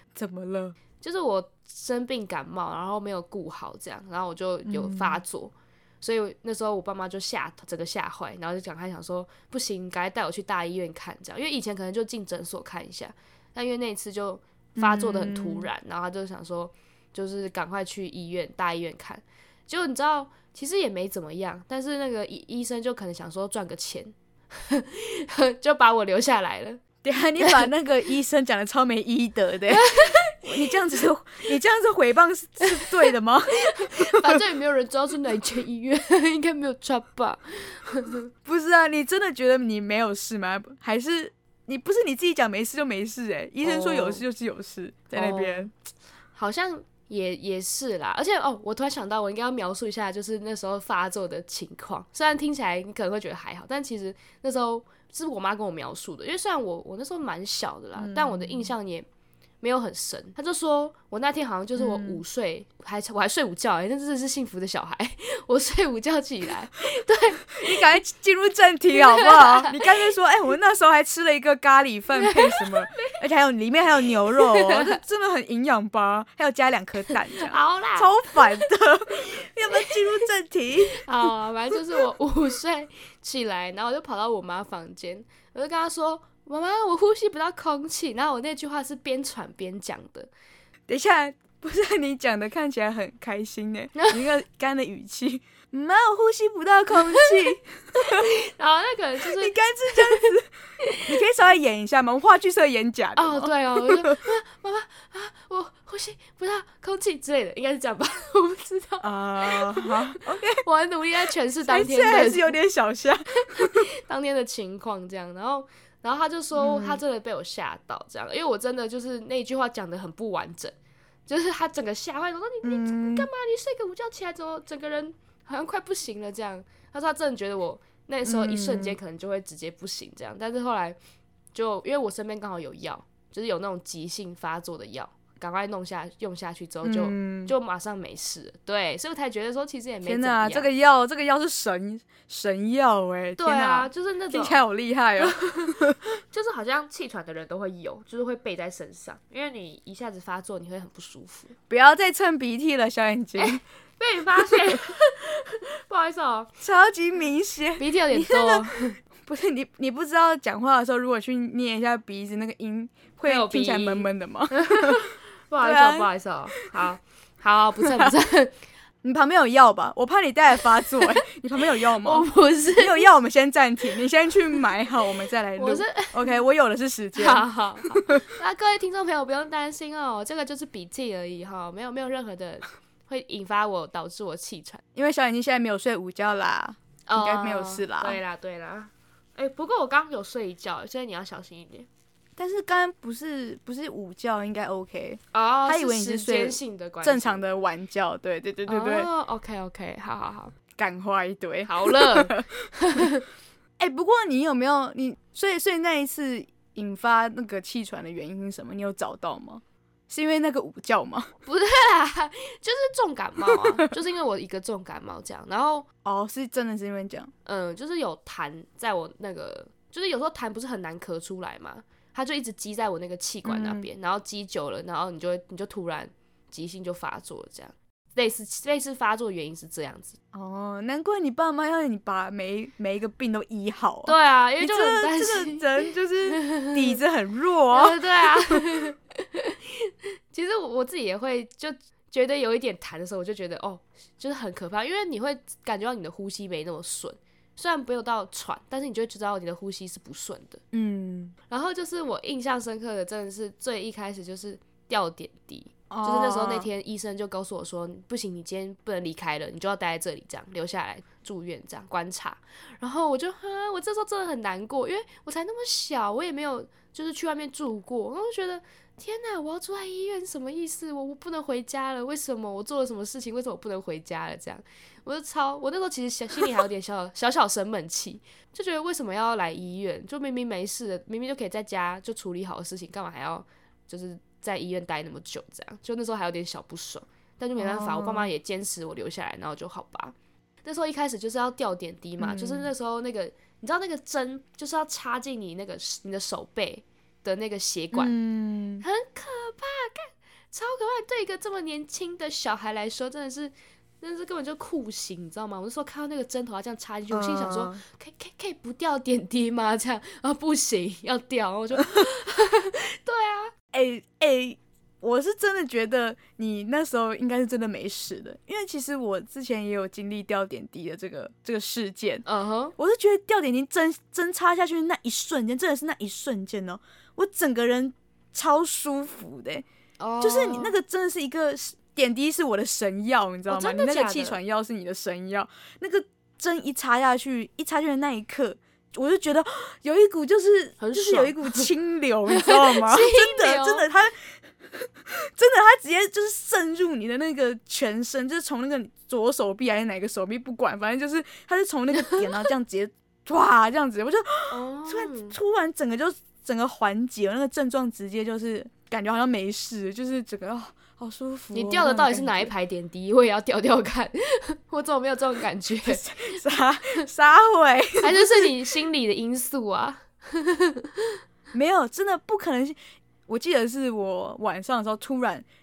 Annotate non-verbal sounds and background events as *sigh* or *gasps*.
怎么了？就是我生病感冒，然后没有顾好，这样，然后我就有发作。嗯所以那时候我爸妈就吓，整个吓坏，然后就赶快想说，不行，赶快带我去大医院看，这样，因为以前可能就进诊所看一下，但因为那一次就发作的很突然，嗯，然后他就想说，就是赶快去医院，大医院看，结果你知道，其实也没怎么样，但是那个医医生就可能想说赚个钱，*laughs* 就把我留下来了。对啊，你把那个医生讲的超没医德的。*laughs* 你这样子，你这样子诽谤是是对的吗？*laughs* 反正也没有人知道是哪间医院，*laughs* 应该没有差吧？*laughs* 不是啊，你真的觉得你没有事吗？还是你不是你自己讲没事就没事、欸？哎，医生说有事就是有事，在那边、哦、好像也也是啦。而且哦，我突然想到，我应该要描述一下，就是那时候发作的情况。虽然听起来你可能会觉得还好，但其实那时候是我妈跟我描述的。因为虽然我我那时候蛮小的啦、嗯，但我的印象也。没有很神，他就说我那天好像就是我午睡，嗯、还我还睡午觉哎，那真的是幸福的小孩。*laughs* 我睡午觉起来，对，你赶快进入正题好不好？你刚才说，哎、欸，我那时候还吃了一个咖喱饭配什么，而且还有里面还有牛肉、哦，这真的很营养吧？还有加两颗蛋，好啦，超烦的。*laughs* 要不要进入正题？*laughs* 好，反正就是我午睡起来，然后我就跑到我妈房间，我就跟她说。妈妈，我呼吸不到空气。然后我那句话是边喘边讲的。等一下，不是你讲的，看起来很开心呢。*laughs* 一个干的语气，妈，我呼吸不到空气。*laughs* 然后那个就是你干是这样子，*laughs* 你可以稍微演一下吗？我话剧社演假的。哦，对哦。妈妈啊，我呼吸不到空气之类的，应该是这样吧？我不知道啊。Uh, 好，OK。我很努力在诠释当天的，还是有点小像当天的情况这样，然后。然后他就说，他真的被我吓到，这样、嗯，因为我真的就是那句话讲的很不完整，就是他整个吓坏，我说你你干嘛？你睡个午觉起来之后，整个人好像快不行了这样。他说他真的觉得我那时候一瞬间可能就会直接不行这样，但是后来就因为我身边刚好有药，就是有那种急性发作的药。赶快弄下用下去之后就、嗯、就马上没事了。对，所以我才觉得说其实也没。天哪，这个药这个药是神神药哎！对啊，就是那种听起来好厉害哦。*laughs* *laughs* 就是好像气喘的人都会有，就是会背在身上，因为你一下子发作你会很不舒服。不要再蹭鼻涕了，小眼睛。欸被你发现，*laughs* 不好意思哦、喔，超级明显，鼻涕有点多。不是你，你不知道讲话的时候，如果去捏一下鼻子，那个音会听起来闷闷的吗？不好意思、喔啊，不好意思哦、喔，好好不蹭不蹭。*laughs* 你旁边有药吧？我怕你待会发作、欸。*laughs* 你旁边有药吗？我不是，你有药我们先暂停，你先去买好，我们再来录。我是 *laughs* OK，我有的是时间。好好好，那各位听众朋友不用担心哦、喔，这个就是笔记而已哈，没有没有任何的。会引发我导致我气喘，因为小眼睛现在没有睡午觉啦，哦、应该没有事啦。对啦对啦，哎、欸，不过我刚刚有睡一觉，所以你要小心一点。但是刚刚不是不是午觉，应该 OK 哦。他以为你是睡正常的晚觉，对对对对对。哦，OK OK，好好好，干话一堆，好了。*laughs* 哎、欸，不过你有没有你所以所以那一次引发那个气喘的原因是什么？你有找到吗？是因为那个午觉吗？不是啊，就是重感冒啊，就是因为我一个重感冒这样，然后哦，是真的是因为这样，嗯，就是有痰在我那个，就是有时候痰不是很难咳出来嘛，它就一直积在我那个气管那边，嗯、然后积久了，然后你就会你就突然急性就发作了这样。类似类似发作原因是这样子哦，难怪你爸妈要你把每每一个病都医好。对啊，因为就很担心，这个人就是 *laughs* 底子很弱啊。对啊，*laughs* 其实我自己也会就觉得有一点痰的时候，我就觉得哦，就是很可怕，因为你会感觉到你的呼吸没那么顺，虽然没有到喘，但是你就会知道你的呼吸是不顺的。嗯，然后就是我印象深刻的，真的是最一开始就是吊点滴。就是那时候那天，医生就告诉我说：“不行，你今天不能离开了，你就要待在这里，这样留下来住院，这样观察。”然后我就哈，我这时候真的很难过，因为我才那么小，我也没有就是去外面住过，然后就觉得天哪，我要住在医院什么意思？我我不能回家了？为什么？我做了什么事情？为什么我不能回家了？这样，我就超，我那时候其实心里还有点小小小生闷气，*laughs* 就觉得为什么要来医院？就明明没事的，明明就可以在家就处理好的事情，干嘛还要就是？在医院待那么久，这样就那时候还有点小不爽，但就没办法，我爸妈也坚持我留下来，然后就好吧。那时候一开始就是要吊点滴嘛，嗯、就是那时候那个你知道那个针就是要插进你那个你的手背的那个血管，嗯、很可怕，看超可怕。对一个这么年轻的小孩来说，真的是真的是根本就酷刑，你知道吗？我那时候看到那个针头要这样插进去，我心想说，嗯、可以可以可以不掉点滴吗？这样啊不行，要掉，我就 *laughs* 对啊。哎哎、欸欸，我是真的觉得你那时候应该是真的没事的，因为其实我之前也有经历掉点滴的这个这个事件。嗯哼，我是觉得掉点滴针针插下去那一瞬间，真的是那一瞬间哦，我整个人超舒服的，哦、就是你那个真的是一个点滴是我的神药，你知道吗？哦、你那个气喘药是你的神药，那个针一插下去，一插进去的那一刻。我就觉得有一股就是就是有一股清流，你知道吗？流 *laughs* 真的真的，它 *laughs* 真的它直接就是渗入你的那个全身，就是从那个左手臂还是哪个手臂不管，反正就是它是从那个点然后这样直接哇这样子，我就突然 *gasps* 突然整个就整个缓解那个症状，直接就是感觉好像没事，就是整个。*gasps* 好舒服、哦！你掉的到底是哪一排点滴？我也要掉掉看。*laughs* 我怎么没有这种感觉？啥啥会？还是是你心理的因素啊？*laughs* 没有，真的不可能。我记得是我晚上的时候，突然